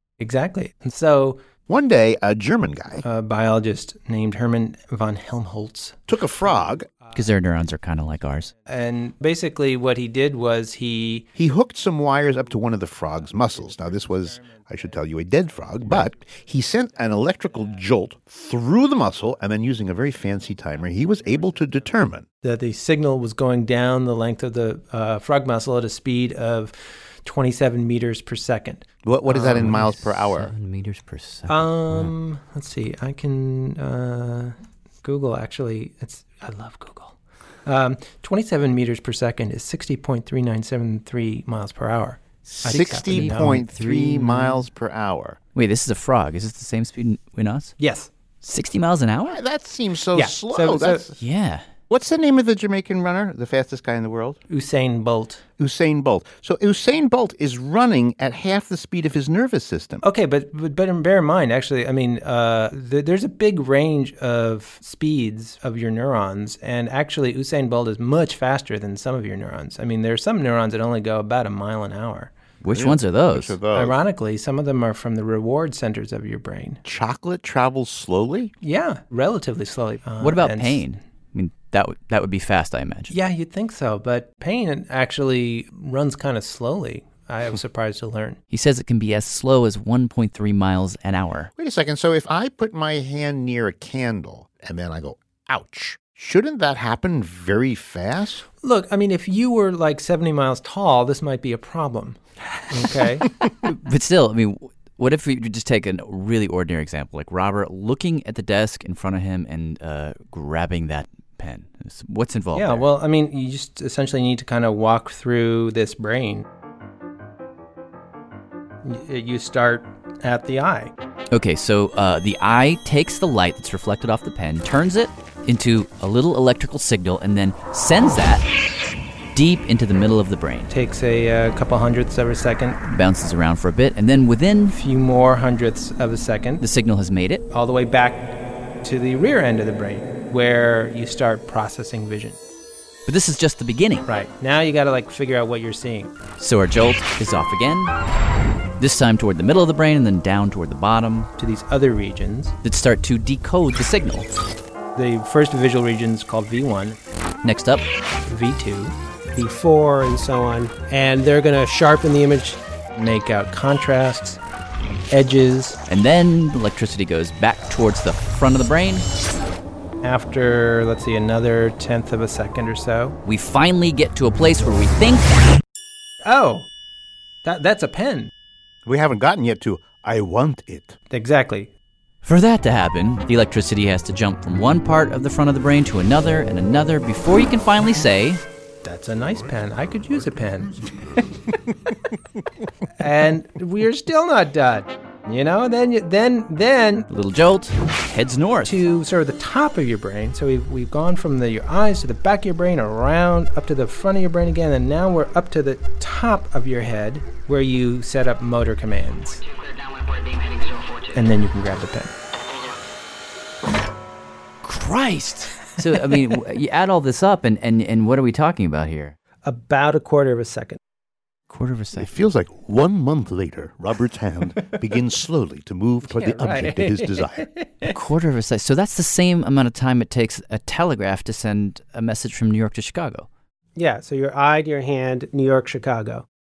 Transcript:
Exactly. And so One day, a German guy a biologist named Hermann von Helmholtz uh, took a frog, Because their neurons are kind of like ours. And basically, what he did was he he hooked some wires up to one of the frog's muscles. Now, this was, I should tell you, a dead frog, but he sent an electrical jolt through the muscle, and then using a very fancy timer, he was able to determine that the signal was going down the length of the uh, frog muscle at a speed of 27 meters per second. what, what is that in miles per hour? Seven meters per second. Um, let's see. I can uh, Google actually. It's I love Google. Um, 27 meters per second is 60.3973 miles per hour. I just happen to know. 60.3 miles per hour. Wait, this is a frog. Is this the same speed in us? Yes. 60 miles an hour? That seems so Yeah, slow. so- so- That's- Yeah. what's the name of the Jamaican runner, the fastest guy in the world? Usain Bolt. Usain Bolt. So Usain Bolt is running at half the speed of his nervous system. Okay, but but better bear in mind, actually, I mean, uh, th- there's a big range of speeds of your neurons, and actually, Usain Bolt is much faster than some of your neurons. I mean, there are some neurons that only go about a mile an hour. Which ones are those? Ironically, some of them are from the reward centers of your brain. Chocolate travels slowly? Yeah, relatively slowly. Uh, What about and s- pain? I mean, that would that would be fast, I imagine. Yeah, you'd think so, but pain actually runs kind of slowly. I was surprised to learn. He says it can be as slow as 1.3 miles an hour. Wait a second. So if I put my hand near a candle and then I go, ouch, shouldn't that happen very fast? Look, I mean, if you were like 70 miles tall, this might be a problem. Okay. But still, I mean, w- what if we just take a really ordinary example, like Robert looking at the desk in front of him and uh, grabbing that pen? It's- What's involved? Yeah, there? well, I mean, you just essentially need to kind of walk through this brain. Y- You start at the eye. Okay, so uh, the eye takes the light that's reflected off the pen, turns it into a little electrical signal, and then sends that deep into the middle of the brain. Takes a, uh couple hundredths of a second, Bounces around for a bit, and then within few more hundredths of a second, the signal has made it. all the way back to the rear end of the brain where you start processing vision. But this is just the beginning. Right. Now you got to like figure out what you're seeing. So our jolt is off again, this time toward the middle of the brain and then down toward the bottom to these other regions. that start to decode the signal. The first visual region is called V1, Next up, V2, V4, and so on. And they're going to sharpen the image, make out contrasts, edges. and then electricity goes back towards the front of the brain. After, let's see, another tenth of a second or so. We finally get to a place where we think Oh, that, that's a pen. We haven't gotten yet to, I want it. Exactly. For that to happen, the electricity has to jump from one part of the front of the brain to another and another before you can finally say, That's a nice pen. I could use a pen. and we're still not done. You know, then you, then then little jolt heads north to sort of the top of your brain. So we've we've gone from the, your eyes to the back of your brain, around up to the front of your brain again, and now we're up to the top of your head where you set up motor commands. And then you can grab the pen. Christ! So, I mean, w- you add all this up, and, and, and what are we talking about here? About a quarter of a second. Quarter of a second. It feels like one month later, Robert's hand begins slowly to move toward the Yeah, right. object of his desire. A quarter of a second. So that's the same amount of time it takes a telegraph to send a message from New York to Chicago. Yeah, so your eye to your hand, New York, Chicago.